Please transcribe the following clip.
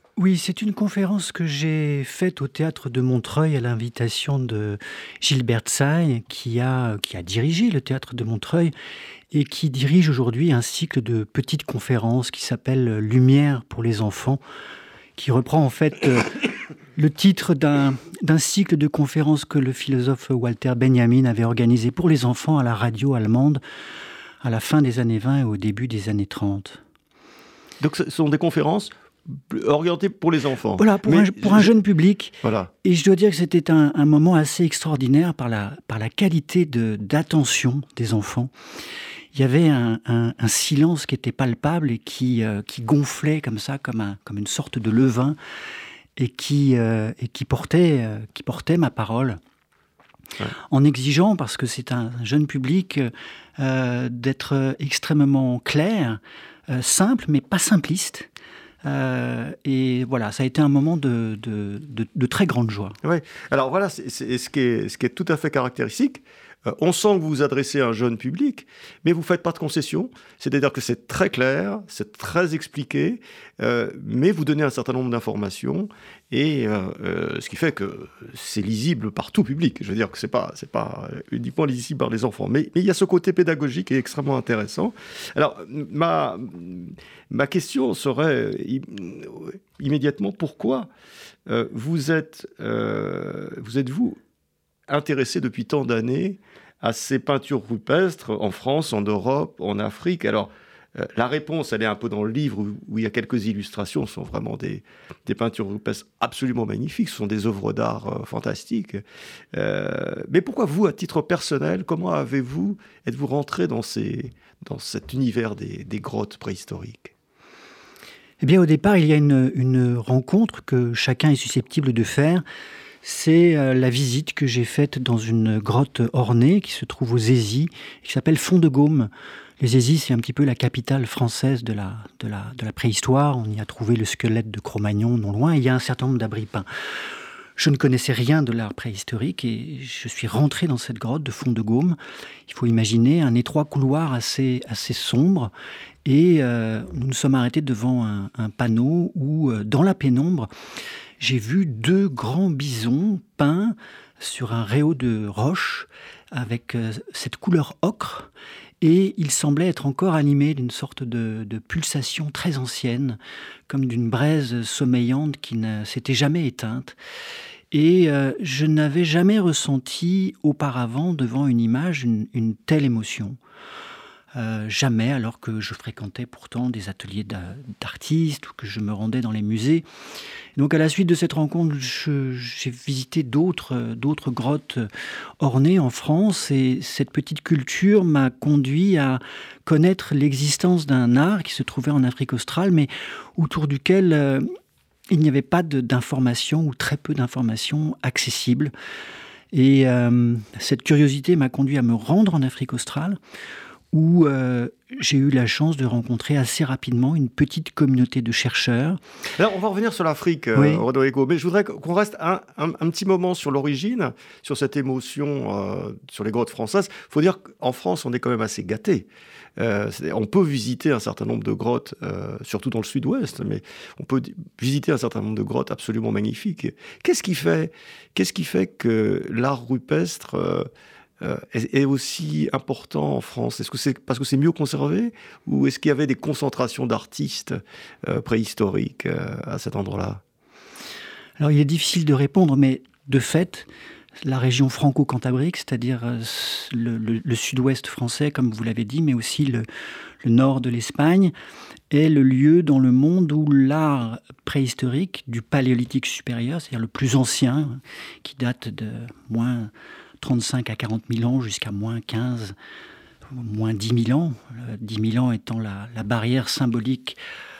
Oui, c'est une conférence que j'ai faite au théâtre de Montreuil à l'invitation de Gilbert Say, qui a, qui a dirigé le théâtre de Montreuil et qui dirige aujourd'hui un cycle de petites conférences qui s'appelle Lumière pour les enfants, qui reprend en fait euh, le titre d'un cycle de conférences que le philosophe Walter Benjamin avait organisé pour les enfants à la radio allemande à la fin des années 20 et au début des années 30. Donc ce sont des conférences orientées pour les enfants. Voilà, pour, un, pour un, jeune public. Voilà. Et je dois dire que c'était un, un, moment assez extraordinaire par la, par la qualité d'attention des enfants il y avait un, silence qui était palpable et qui, euh, qui gonflait comme ça, comme, un, comme une sorte de levain, et qui, euh, et qui, portait, euh, qui portait ma parole. En exigeant, parce que c'est un jeune public, d'être extrêmement clair, simple, mais pas simpliste. et voilà, ça a été un moment de, de, de, très grande joie. Oui, alors voilà, c'est ce, qui est, ce qui est tout à fait caractéristique. Euh, on sent que vous vous adressez à un jeune public, mais vous faites pas de concessions. C'est-à-dire que c'est très clair, c'est très expliqué, euh, mais vous donnez un certain nombre d'informations, et euh, ce qui fait que c'est lisible par tout public. Je veux dire que ce n'est pas, pas uniquement lisible par les enfants. Mais, il y a ce côté pédagogique qui est extrêmement intéressant. Alors, ma, ma question serait immédiatement pourquoi vous êtes, vous êtes vous intéressé depuis tant d'années à ces peintures rupestres en France, en Europe, en Afrique. Alors, euh, la réponse, elle est un peu dans le livre où, il y a quelques illustrations. Ce sont vraiment des, des, peintures rupestres absolument magnifiques. Ce sont des œuvres d'art euh, fantastiques. Euh, mais pourquoi vous, à titre personnel, comment avez-vous, êtes-vous rentré dans, ces, dans cet univers des, des grottes préhistoriques? Eh bien, au départ, il y a une, une rencontre que chacun est susceptible de faire c'est euh, la visite que j'ai faite dans une grotte ornée qui se trouve aux Zézis, qui s'appelle Fond de Gaume. Les Zézis, c'est un petit peu la capitale française de la, de, la, de la préhistoire. On y a trouvé le squelette de Cro-Magnon non loin, et il y a un certain nombre d'abris peints. Je ne connaissais rien de l'art préhistorique et je suis rentré dans cette grotte de fond de Gaume. Il faut imaginer un étroit couloir assez, assez sombre et euh, nous nous sommes arrêtés devant un, panneau où, euh, dans la pénombre, j'ai vu deux grands bisons peints sur un réau de roche avec euh, cette couleur ocre et il semblait être encore animé d'une sorte de, pulsation très ancienne, comme d'une braise sommeillante qui ne s'était jamais éteinte. Et euh, je n'avais jamais ressenti auparavant devant une image une telle émotion. Euh, jamais, alors que je fréquentais pourtant des ateliers d'artistes ou que je me rendais dans les musées. Donc à la suite de cette rencontre, j'ai visité d'autres grottes ornées en France et cette petite culture m'a conduit à connaître l'existence d'un art qui se trouvait en Afrique australe, mais autour duquel euh, il n'y avait pas d'informations ou très peu d'informations accessibles. Et euh, cette curiosité m'a conduit à me rendre en Afrique australe où euh, j'ai eu la chance de rencontrer assez rapidement une petite communauté de chercheurs. Alors, on va revenir sur l'Afrique, euh, Rodrigo, mais je voudrais qu'on reste un, petit moment sur l'origine, sur cette émotion euh, sur les grottes françaises. Il faut dire qu'en France, on est quand même assez gâté. on peut visiter un certain nombre de grottes, surtout dans le sud-ouest, mais on peut visiter un certain nombre de grottes absolument magnifiques. Qu'est-ce qui fait, qu'est-ce qui fait que l'art rupestre euh, est, aussi important en France? Est-ce que c'est parce que c'est mieux conservé ou est-ce qu'il y avait des concentrations d'artistes euh, préhistoriques euh, à cet endroit-là? Alors il est difficile de répondre, mais de fait, la région franco-cantabrique, c'est-à-dire le, sud-ouest français, comme vous l'avez dit, mais aussi le, nord de l'Espagne, est le lieu dans le monde où l'art préhistorique du paléolithique supérieur, c'est-à-dire le plus ancien, qui date de moins 35 à 40 000 ans jusqu'à moins 15, moins 10 000 ans, 10 euh, 000 ans étant la, barrière symbolique